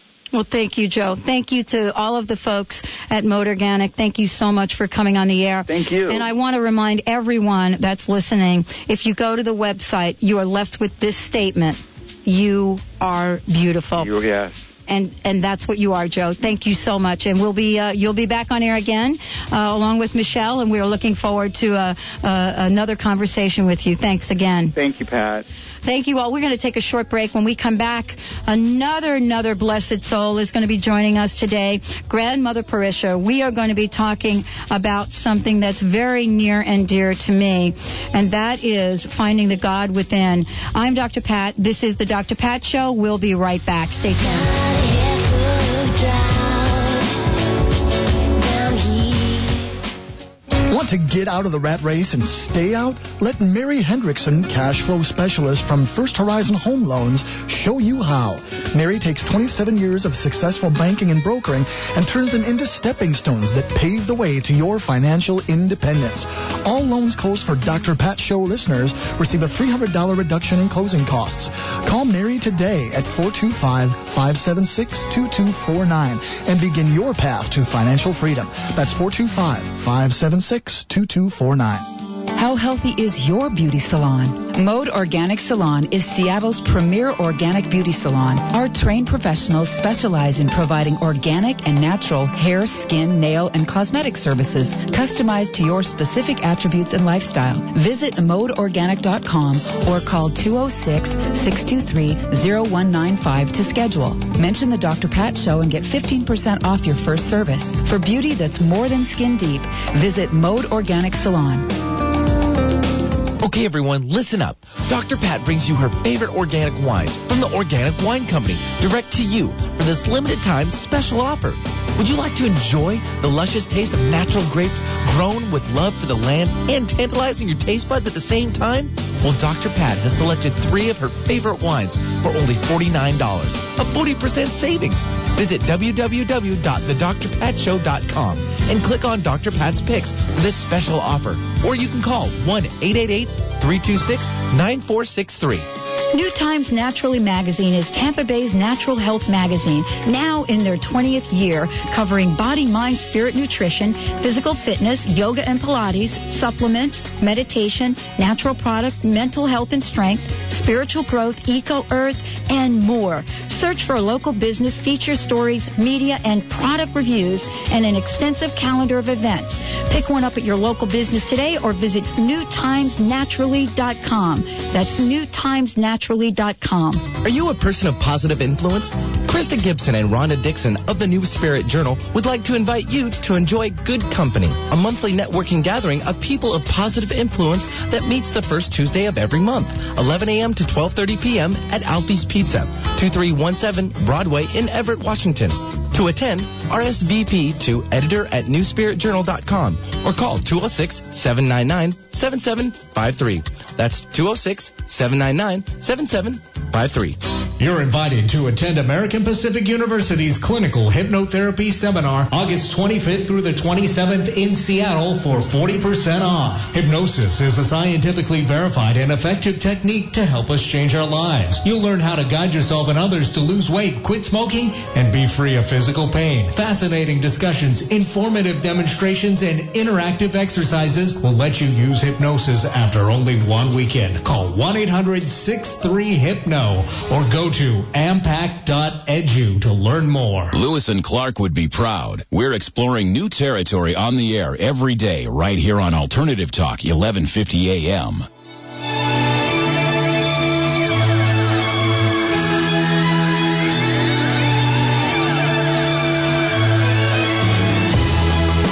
Well, thank you, Joe. Thank you to all of the folks at Mode Organic. Thank you so much for coming on the air. Thank you. And I want to remind everyone that's listening if you go to the website, you are left with this statement You are beautiful. You, yes and and that's what you are, Joe. Thank you so much, and we'll be uh, you'll be back on air again uh, along with Michelle, and we are looking forward to uh, uh another conversation with you. Thanks again. Thank you, Pat. Thank you all. We're going to take a short break. When we come back, another, another blessed soul is going to be joining us today, Grandmother Parisha. We are going to be talking about something that's very near and dear to me, and that is finding the God within. I'm Dr. Pat. This is the Dr. Pat Show. We'll be right back. Stay tuned. Want to get out of the rat race and stay out? Let Mary Hendrickson, cash flow specialist from First Horizon Home Loans, show you how. Mary takes 27 years of successful banking and brokering and turns them into stepping stones that pave the way to your financial independence. All loans closed for Dr. Pat Show listeners receive a $300 reduction in closing costs. Call Mary today at 425-576-2249 and begin your path to financial freedom. That's 425 576 2249. How healthy is your beauty salon? Mode Organic Salon is Seattle's premier organic beauty salon. Our trained professionals specialize in providing organic and natural hair, skin, nail, and cosmetic services customized to your specific attributes and lifestyle. Visit modeorganic.com or call 206-623-0195 to schedule. Mention the Dr. Pat Show and get 15% off your first service. For beauty that's more than skin deep, visit Mode Organic Salon. Okay, everyone, listen up. Dr. Pat brings you her favorite organic wines from the Organic Wine Company direct to you for this limited time special offer. Would you like to enjoy the luscious taste of natural grapes grown with love for the land and tantalizing your taste buds at the same time? Well, Dr. Pat has selected three of her favorite wines for only $49, a 40% savings. Visit www.thedrpatshow.com and click on Dr. Pat's picks for this special offer. Or you can call 1 888 326 9463. New Times Naturally magazine is Tampa Bay's natural health magazine, now in their 20th year, covering body, mind, spirit, nutrition, physical fitness, yoga and Pilates, supplements, meditation, natural product, mental health and strength, spiritual growth, eco earth, and more. Search for local business feature stories, media, and product reviews, and an extensive calendar of events. Pick one up at your local business today or visit newtimesnaturally.com. That's newtimesnaturally.com. Are you a person of positive influence? Krista Gibson and Rhonda Dixon of the New Spirit Journal would like to invite you to enjoy Good Company, a monthly networking gathering of people of positive influence that meets the first Tuesday of every month, 11 a.m. to 12:30 p.m. at Alfy's Pizza, 2317 Broadway in Everett, Washington. To attend, RSVP to editor at newspiritjournal.com or call 206 799 7753. That's 206 799 7753. You're invited to attend American Pacific University's Clinical Hypnotherapy Seminar August 25th through the 27th in Seattle for 40% off. Hypnosis is a scientifically verified and effective technique to help us change our lives. You'll learn how to guide yourself and others to lose weight, quit smoking, and be free of physical pain. Fascinating discussions, informative demonstrations, and interactive exercises will let you use hypnosis after only one weekend. Call 1 800 63 Hypno or go Go to ampac.edu to learn more. Lewis and Clark would be proud. We're exploring new territory on the air every day right here on Alternative Talk 1150 AM.